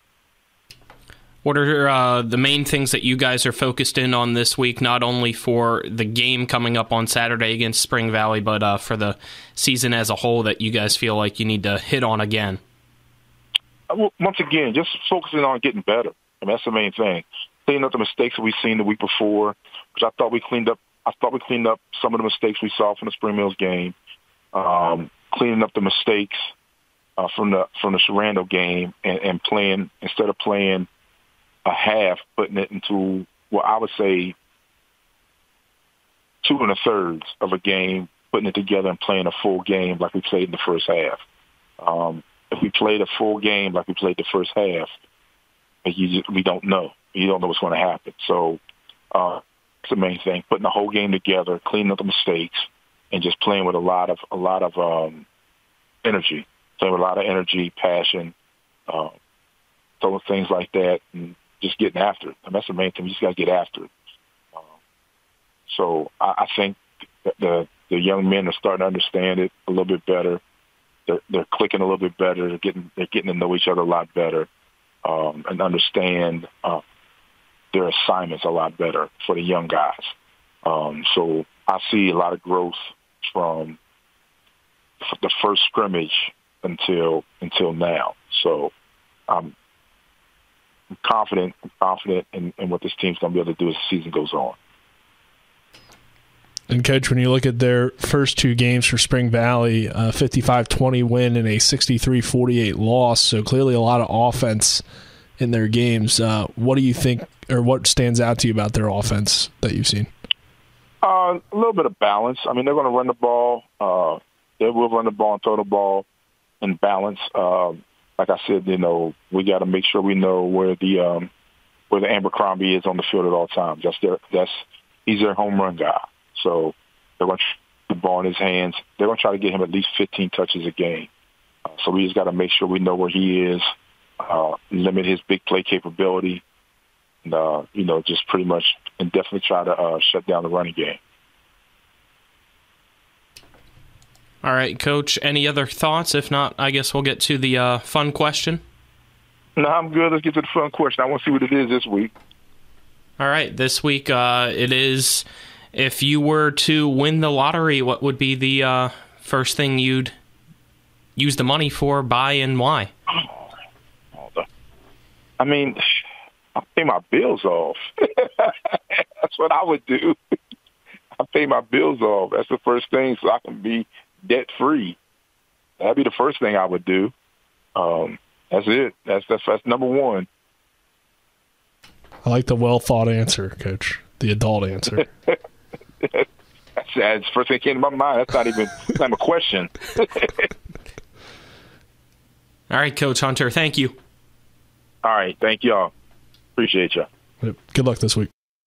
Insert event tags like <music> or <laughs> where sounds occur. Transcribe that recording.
What are uh, the main things that you guys are focused in on this week, not only for the game coming up on Saturday against Spring Valley, but uh, for the season as a whole that you guys feel like you need to hit on again? Uh, once again, just focusing on getting better. I mean, that's the main thing. Cleaning up the mistakes that we've seen the week before, which I thought we cleaned up. I thought we cleaned up some of the mistakes we saw from the Spring Mills game. Um, cleaning up the mistakes uh, from the from the Sherando game and, and playing instead of playing a half, putting it into what I would say two and a thirds of a game, putting it together and playing a full game like we played in the first half. Um, if we played a full game like we played the first half, you just, we don't know. You don't know what's going to happen. So uh, that's the main thing: putting the whole game together, cleaning up the mistakes, and just playing with a lot of a lot of um, energy, playing with a lot of energy, passion, uh, things like that, and just getting after it. And that's the main thing. You just got to get after it. Um, so I, I think the the young men are starting to understand it a little bit better. They're, they're clicking a little bit better. They're getting they're getting to know each other a lot better um, and understand uh, their assignments a lot better for the young guys. Um, so I see a lot of growth from the first scrimmage until until now. So I'm I'm confident, I'm confident in, in what this team's going to be able to do as the season goes on. And coach, when you look at their first two games for Spring Valley, a 55-20 win and a 63-48 loss, so clearly a lot of offense in their games. Uh, what do you think, or what stands out to you about their offense that you've seen? Uh, a little bit of balance. I mean, they're going to run the ball. Uh, they will run the ball and throw the ball in balance. Um, like I said, you know, we got to make sure we know where the um, where the Abercrombie is on the field at all times. That's their that's he's their home run guy. So they're going to the ball in his hands. They're going to try to get him at least 15 touches a game. Uh, so we just got to make sure we know where he is, uh, limit his big play capability, and uh, you know, just pretty much and definitely try to uh, shut down the running game. All right, Coach. Any other thoughts? If not, I guess we'll get to the uh, fun question. No, I'm good. Let's get to the fun question. I want to see what it is this week. All right, this week uh, it is. If you were to win the lottery, what would be the uh, first thing you'd use the money for, buy, and why? I mean, I pay my bills off. <laughs> That's what I would do. <laughs> I pay my bills off. That's the first thing, so I can be debt free. That'd be the first thing I would do. Um, that's it. That's that's that's number one. I like the well thought answer, Coach. The adult answer. <laughs> that's, that's the first thing came to my mind. That's not even that's not a question. <laughs> All right, Coach Hunter. Thank you. All right. Thank y'all. Appreciate y'all. Good luck this week.